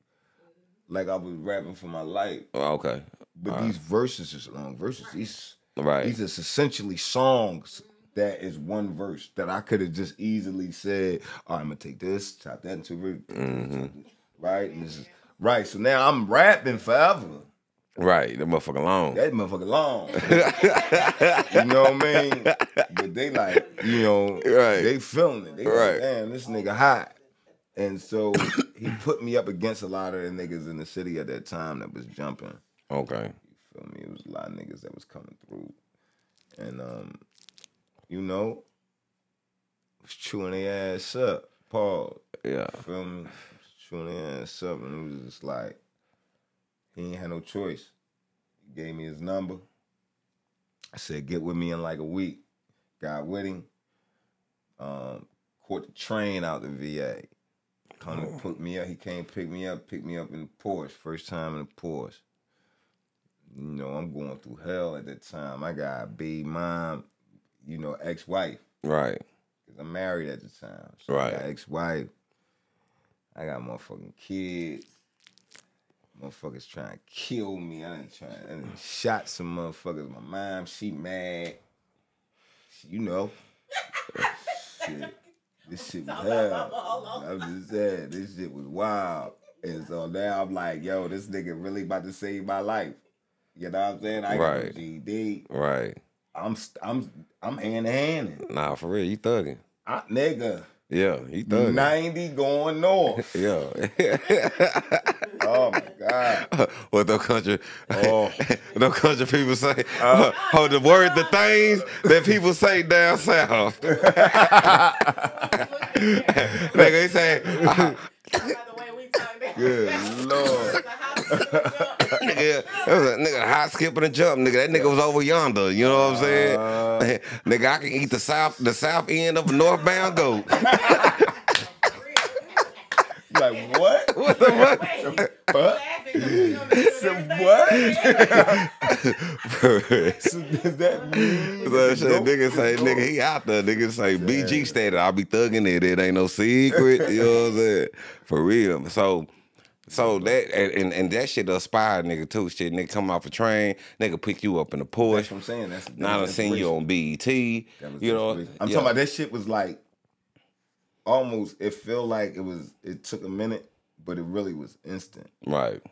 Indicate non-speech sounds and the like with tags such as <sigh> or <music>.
like I was rapping for my life. Oh, okay, But All right. these verses is long verses. These right. these is essentially songs that is one verse that I could have just easily said, all right, I'm gonna take this, chop that into it, Mm-hmm. right? And this is, right. So now I'm rapping forever. Right, the motherfucker long. That motherfucker long. <laughs> you know what I mean? But they like, you know, Right. they feeling it. They Right. like, damn, this nigga hot. And so he put me up against a lot of the niggas in the city at that time that was jumping. Okay, You Feel me? It was a lot of niggas that was coming through. And um, you know, was chewing their ass up. Paul. yeah, Feel me? Chewing their ass up and it was just like he ain't had no choice. He gave me his number. I said, get with me in like a week. Got with him. Um, caught the train out the VA. Come to pick me up. He came pick me up, pick me up in the Porsche. First time in the Porsche. You know, I'm going through hell at that time. I got a big mom, you know, ex-wife. right, Cause I'm married at the time. So Right. I got ex-wife. I got motherfucking kids. Motherfuckers trying to kill me. I done trying, I done shot some motherfuckers. My mom, she mad. She- You know. shit. This shit was hell. I'm just saying, this shit was wild. And so now I'm like, yo, this nigga really about to save my life. You know what I'm saying? I got Right. a GD. Right. I'm I'm I'm hand to hand. Nah, for real, you thugging. I, nigga, Yeah, you thugging. 90 going north. <laughs> Yeah. Oh my god. <laughs> what the country? Oh. <laughs> the country people say. oh, the word, the things that people say down south. Nigga, they say, uh, By the way we talk now. Good lord. nigga, that was a nigga hot skipping and jump, nigga. That nigga was over yonder. You know what I'm saying? Uh. Nigga, I can eat the south, the south end of a northbound goat. <laughs> Like what? <laughs> what the fuck? What? Laughing 'cause we don't know So what? So does that mean? So shit, nigga say, nigga, he out there. Nigga say, BG stated, I'll be thugging it. It ain't no secret. You know what I'm saying? For real. So, so that and, and, that shit aspire nigga too. Shit, nigga come off a train, nigga pick you up in the That's Porsche. what I'm saying. That's Now I seen you on BET. That was You know. I'm yeah. talking about that shit was like almost. It felt like it was. It took a minute, but it really was instant. Right.